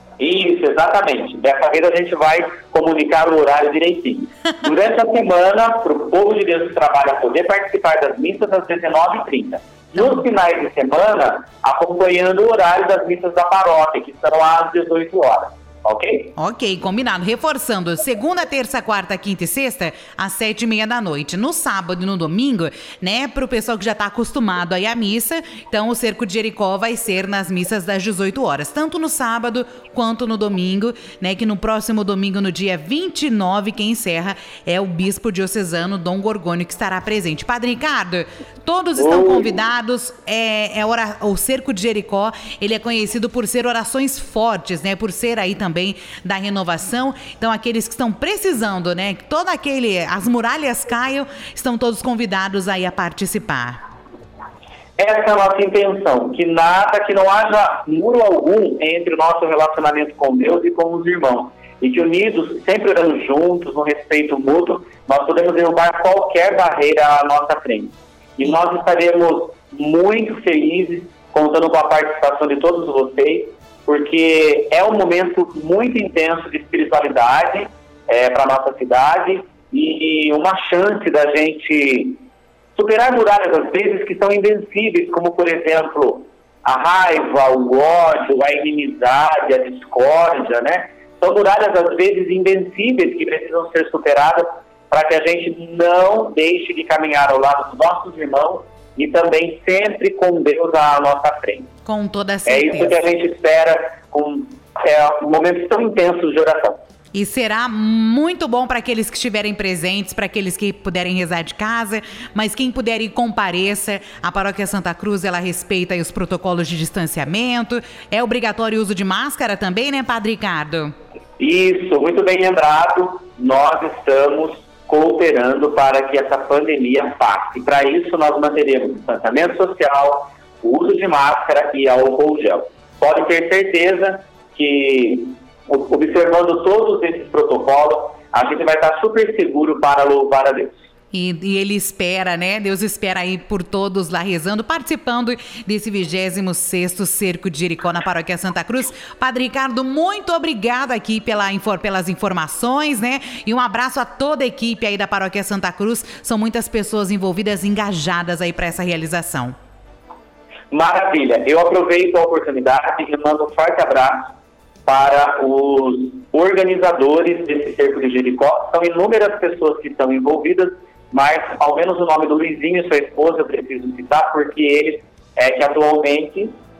Isso, exatamente. Dessa vez a gente vai comunicar o horário direitinho. Durante a semana, para o povo de Deus que trabalha poder participar das missas às 19h30 nos finais de semana, acompanhando o horário das missas da paróquia, que serão às 18 horas. Ok? Ok, combinado. Reforçando, segunda, terça, quarta, quinta e sexta, às sete e meia da noite. No sábado e no domingo, né, para o pessoal que já está acostumado aí à missa, então o Cerco de Jericó vai ser nas missas das 18 horas, tanto no sábado quanto no domingo, né, que no próximo domingo, no dia 29, quem encerra é o Bispo Diocesano Dom Gorgônio, que estará presente. Padre Ricardo, todos estão Oi. convidados, é, é o Cerco de Jericó, ele é conhecido por ser orações fortes, né, por ser aí também também da renovação. Então, aqueles que estão precisando, né, que toda aquele, as muralhas caiam, estão todos convidados aí a participar. Essa é a nossa intenção, que nada, que não haja muro algum entre o nosso relacionamento com Deus e com os irmãos. E que unidos, sempre orando juntos, no respeito mútuo, nós podemos derrubar qualquer barreira à nossa frente. E nós estaremos muito felizes contando com a participação de todos vocês porque é um momento muito intenso de espiritualidade é, para a nossa cidade e uma chance da gente Superar muralhas, às vezes, que são invencíveis, como, por exemplo, a raiva, o ódio, a inimizade, a discórdia, né? São muralhas, às vezes, invencíveis que precisam ser superadas para que a gente não deixe de caminhar ao lado dos nossos irmãos e também sempre com Deus à nossa frente. Com toda certeza. É isso que a gente espera com é, momentos tão intensos de oração. E será muito bom para aqueles que estiverem presentes, para aqueles que puderem rezar de casa, mas quem puder ir compareça. A Paróquia Santa Cruz, ela respeita os protocolos de distanciamento. É obrigatório o uso de máscara também, né, Padre Ricardo? Isso, muito bem lembrado. Nós estamos cooperando para que essa pandemia passe. Para isso, nós manteremos o distanciamento social, o uso de máscara e álcool gel. Pode ter certeza que observando todos esses protocolos, a gente vai estar super seguro para louvar a Deus. E, e, ele espera, né? Deus espera aí por todos lá rezando, participando desse 26 Cerco de Jericó na Paróquia Santa Cruz. Padre Ricardo, muito obrigado aqui pela, pelas informações, né? E um abraço a toda a equipe aí da Paróquia Santa Cruz. São muitas pessoas envolvidas, engajadas aí para essa realização. Maravilha. Eu aproveito a oportunidade e mando um forte abraço para os organizadores desse Cerco de Jericó. São inúmeras pessoas que estão envolvidas, mas ao menos o nome do Luizinho e sua esposa eu preciso citar, porque eles é que atualmente